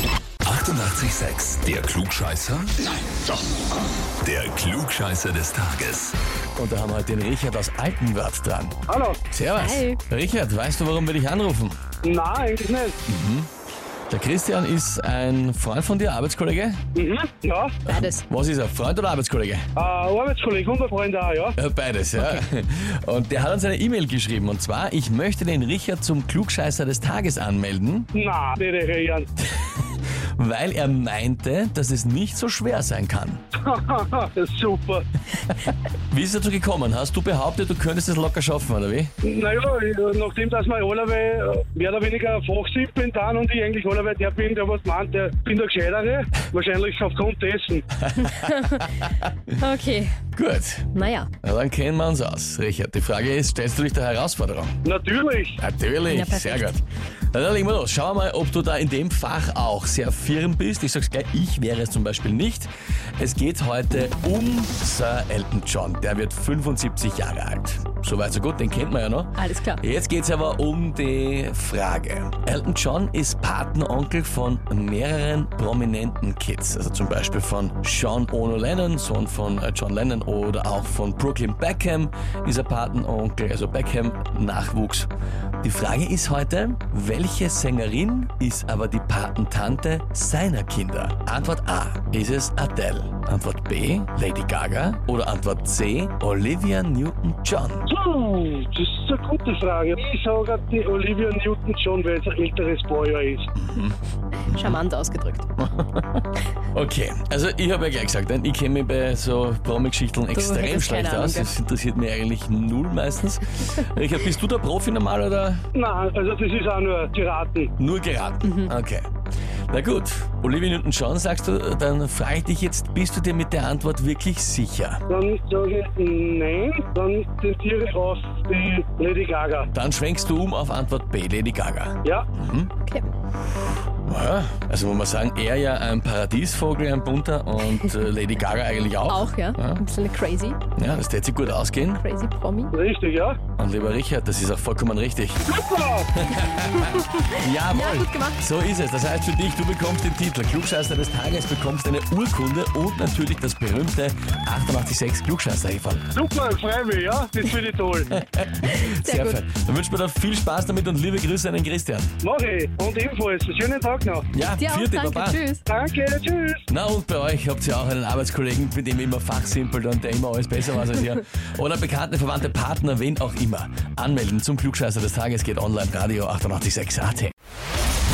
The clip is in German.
88,6. Der Klugscheißer? Nein, doch. Der Klugscheißer des Tages. Und da haben wir heute den Richard aus Altenwörth dran. Hallo. Servus. Hi. Richard, weißt du, warum wir dich anrufen? Na, eigentlich nicht. Der Christian ist ein Freund von dir, Arbeitskollege? Mhm. Ja, äh, Beides. Was ist er, Freund oder Arbeitskollege? Arbeitskollege, unser Freund auch, ja. Ja, beides, ja. Und der hat uns eine E-Mail geschrieben und zwar, ich möchte den Richard zum Klugscheißer des Tages anmelden, Na, die reagieren. weil er meinte, dass es nicht so schwer sein kann. Super. Wie ist er dazu gekommen? Hast du behauptet, du könntest es locker schaffen, oder wie? Naja, ich, äh, nachdem, dass wir allerweil äh, mehr oder weniger ein Fachsieb bin dann und ich eigentlich allerweil der bin, der was meint, der bin der Gescheitere, wahrscheinlich aufgrund dessen. Okay. Gut, Naja. na, dann kennen wir uns aus, Richard. Die Frage ist, stellst du dich der Herausforderung? Natürlich. Natürlich, Ja, perfekt. sehr gut. Na, dann legen wir los. Schauen wir mal, ob du da in dem Fach auch sehr firm bist. Ich sag's gleich, ich wäre es zum Beispiel nicht. Es geht heute um Sir Elton John. Der wird 75 Jahre alt. Soweit so gut, den kennt man ja noch. Alles klar. Jetzt geht's aber um die Frage. Elton John ist Patenonkel von mehreren prominenten Kids. Also zum Beispiel von Sean Ono Lennon, Sohn von äh, John Lennon oder auch von Brooklyn Beckham ist er Patenonkel, also Beckham Nachwuchs. Die Frage ist heute, welche Sängerin ist aber die Patentante seiner Kinder? Antwort A, ist es Adele? Antwort B, Lady Gaga? Oder Antwort C, Olivia Newton-John? Puh, das ist eine gute Frage. Ich sage die Olivia Newton-John, weil es ein älteres Bäuer ist. Charmant ausgedrückt. Okay, also ich habe ja gleich gesagt, nein, ich kenne mich bei so Promi-Geschichten extrem hättest keine schlecht Ahnung, aus. gell? Das interessiert mich eigentlich null meistens. Richard, bist du der Profi normal oder Na, also das ist auch nur Piraten. nur geraten? Mhm. Okay. Na gut, Olivia Newton-John sagst du, dann frage ich dich jetzt, bist du dir mit der Antwort wirklich sicher? Dann sage ich nein, dann tendiere ich auf die Lady Gaga. Dann schwenkst du um auf Antwort B, Lady Gaga. Ja, Okay. Naja, also muss man sagen, er ja ein Paradiesvogel, ein bunter und äh, Lady Gaga eigentlich auch. Auch, ja. Ein bisschen eine crazy, Ja, das täte sich gut ausgehen. crazy Promi. richtig, ja. Und lieber Richard, das ist auch vollkommen richtig. Super! Jawohl. Ja, gut gemacht. So ist es. Das heißt für dich, du bekommst den Titel Klugscheißer des Tages, bekommst eine Urkunde und natürlich das berühmte 886 klugscheißer -Häferl. Super, freu mich, ja. Das finde ich toll. Sehr gut. fein. Dann wünschen wir dir viel Spaß damit und liebe Grüße an den Christian. Mach ich. Und ebenfalls, schönen Tag noch. Ja, Dir auch, vierte danke. Baba. Tschüss. Danke, tschüss. Na und bei euch habt ihr auch einen Arbeitskollegen, mit dem ihr immer fachsimpelt und der immer alles besser weiß als ihr. Oder bekannte, verwandte Partner, wen auch immer. Anmelden zum Klugscheißer des Tages geht online Radio 886 AT.